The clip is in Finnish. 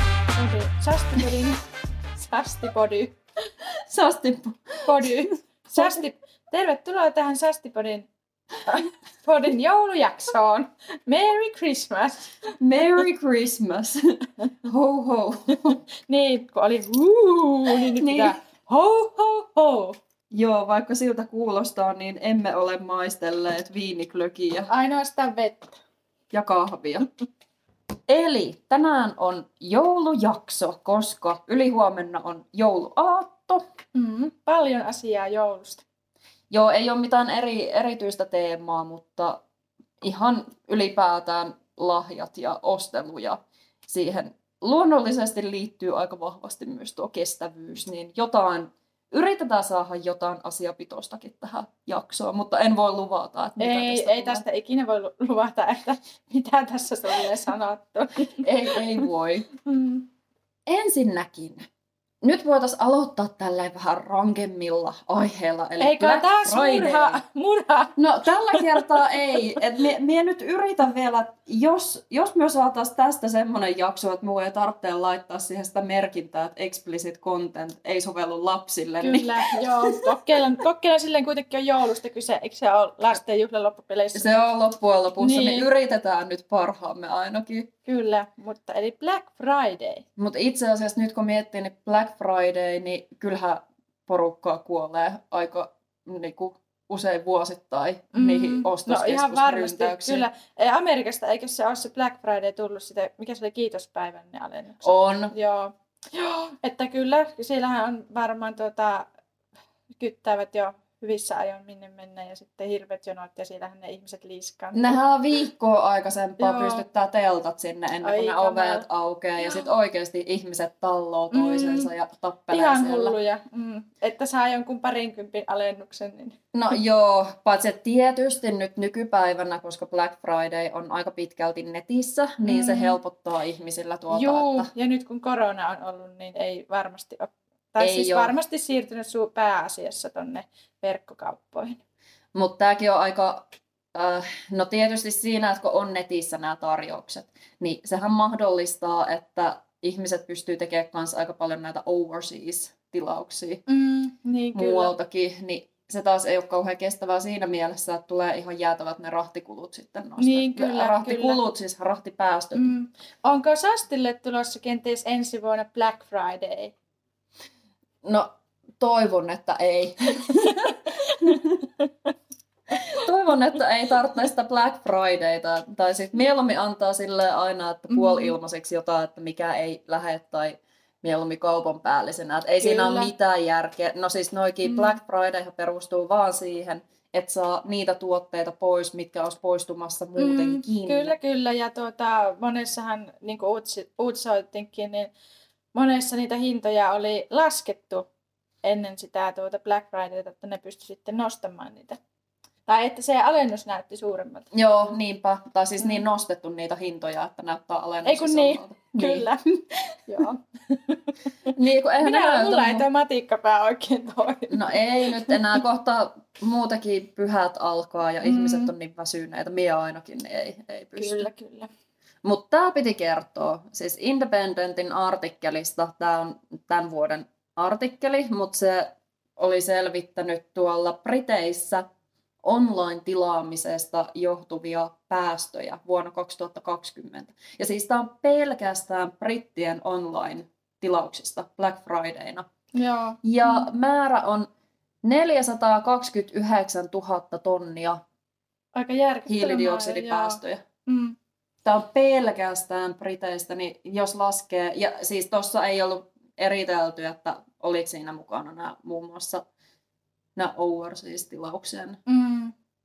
Sasti Body. Sastippu. body. Sasti. Tervetuloa tähän Sastipodin podin joulujaksoon. Merry Christmas. Merry Christmas. Ho ho. Niin, kun oli huu, niin nyt Niin. niin. pitää ho ho ho. Joo, vaikka siltä kuulostaa, niin emme ole maistelleet viiniklökiä Ainoastaan vettä. ja kahvia. Eli tänään on joulujakso, koska ylihuomenna on jouluaatto. Mm, paljon asiaa joulusta. Joo, ei ole mitään eri, erityistä teemaa, mutta ihan ylipäätään lahjat ja osteluja siihen luonnollisesti liittyy aika vahvasti myös tuo kestävyys, niin jotain, yritetään saada jotain asiapitoistakin tähän jaksoon, mutta en voi luvata, että mitä Ei, tästä ei tulee. tästä ikinä voi lu- luvata, että mitä tässä tulee sanottu. Ei, ei voi. Mm. Ensinnäkin, nyt voitaisiin aloittaa tälleen vähän rankemmilla aiheilla, eli Eikä Black taas Friday. murha, murha. No tällä kertaa ei. Et mie, mie nyt yritän vielä, että jos, jos me saataisiin tästä semmoinen jakso, että minua ei tarvitse laittaa siihen sitä merkintää, että explicit content ei sovellu lapsille. Niin Kyllä, joo. Kokkeilla, kokkeilla silleen kuitenkin on joulusta kyse, eikö se ole lasten juhlan loppupeleissä? se on loppujen lopussa, niin. niin Niin. yritetään nyt parhaamme ainakin. Kyllä, mutta eli Black Friday. Mutta itse asiassa nyt kun miettii, niin Black Friday, niin kyllähän porukkaa kuolee aika niinku, usein vuosittain mm. niihin No ihan varmasti, ostoskeskusryntäyksiin. kyllä. Ei, Amerikasta eikö se ole se Black Friday tullut sitä, mikä se oli kiitospäivänne alennuksen? On. Joo. Joo, että kyllä, siellähän on varmaan tuota, kyttäävät jo hyvissä ajoin minne mennä ja sitten hirveät jonot ja siellähän ne ihmiset liiskaan. Nehän on viikkoa aikaisempaa Joo. pystyttää teltat sinne ennen kuin ne Ai kamala. ovet aukeaa ja sitten oikeasti ihmiset talloo Mm. toisensa ja tappelee Ihan siellä. hulluja. Mm. Että saa jonkun parinkympin alennuksen. Niin... No joo, paitsi että tietysti nyt nykypäivänä, koska Black Friday on aika pitkälti netissä, niin se Mm. helpottaa ihmisillä tuota, Juu, että ja nyt kun korona on ollut, niin ei varmasti ole. Tai Ei ei siis oo. ole. varmasti siirtynyt suu pääasiassa tonne verkkokauppoihin. Mutta tämäkin on aika, äh, no tietysti siinä, että kun on netissä nämä tarjoukset, niin sehän mahdollistaa, että ihmiset pystyy tekemään kanssa aika paljon näitä overseas-tilauksia. Mm, niin kyllä. muualtakin, niin se taas ei ole kauhean kestävää siinä mielessä, että tulee ihan jäätävät ne rahtikulut sitten nostaa. Niin, kyllä, Rahtikulut, siis rahtipäästöt. Mm. Mm. Onko Sastille tulossa kenties ensi vuonna Black Friday? No, toivon, että ei. toivon, että ei tarvitse sitä Black Fridayta. Tai sitten mieluummin antaa sille aina, että Mhm. puoli ilmaiseksi jotain, että mikä ei lähde tai mieluummin kaupan päällisenä. Et ei Kyllä. siinä ole Kyllä. mitään järkeä. No siis noikin Mm. mm. Black Friday perustuu vaan siihen, että saa niitä tuotteita pois, mitkä olisi poistumassa muutenkin. Mm, kyllä, kyllä. Ja tuota, monessahan, niin kuin uutsi- uutisoitinkin, niin monessa niitä hintoja oli laskettu ennen sitä tuota Black Fridayta, että ne pystyi sitten nostamaan niitä. Tai että se alennus näytti suuremmalta. Joo, niinpä. Tai siis niin Mm. nostettu niitä hintoja, että näyttää alennus. Ei kun niin. samalta. Kyllä. Joo. Niin, kun eihän ne Minä näytä mulla ei mu- tämä matikkapää oikein toimi. No ei nyt enää kohta muutakin pyhät alkaa ja mm. Mm. ihmiset on niin väsyneitä. Minä ainakin niin ei, ei pysty. Kyllä, kyllä. Mutta tämä piti kertoa. Siis Independentin artikkelista, tämä on tämän vuoden artikkeli, mutta se oli selvittänyt tuolla Briteissä online-tilaamisesta johtuvia päästöjä vuonna 2020. Ja siis tämä on pelkästään brittien online-tilauksista Black Fridayna. Joo. Ja määrä on 429 000 tonnia Aika järkyttävää. hiilidioksidipäästöjä. Mm. Tämä on pelkästään Briteistä, niin jos laskee, ja siis tuossa ei ollut eritelty, että oliko siinä mukana nämä muun muassa nämä overseas-tilauksen, Mm.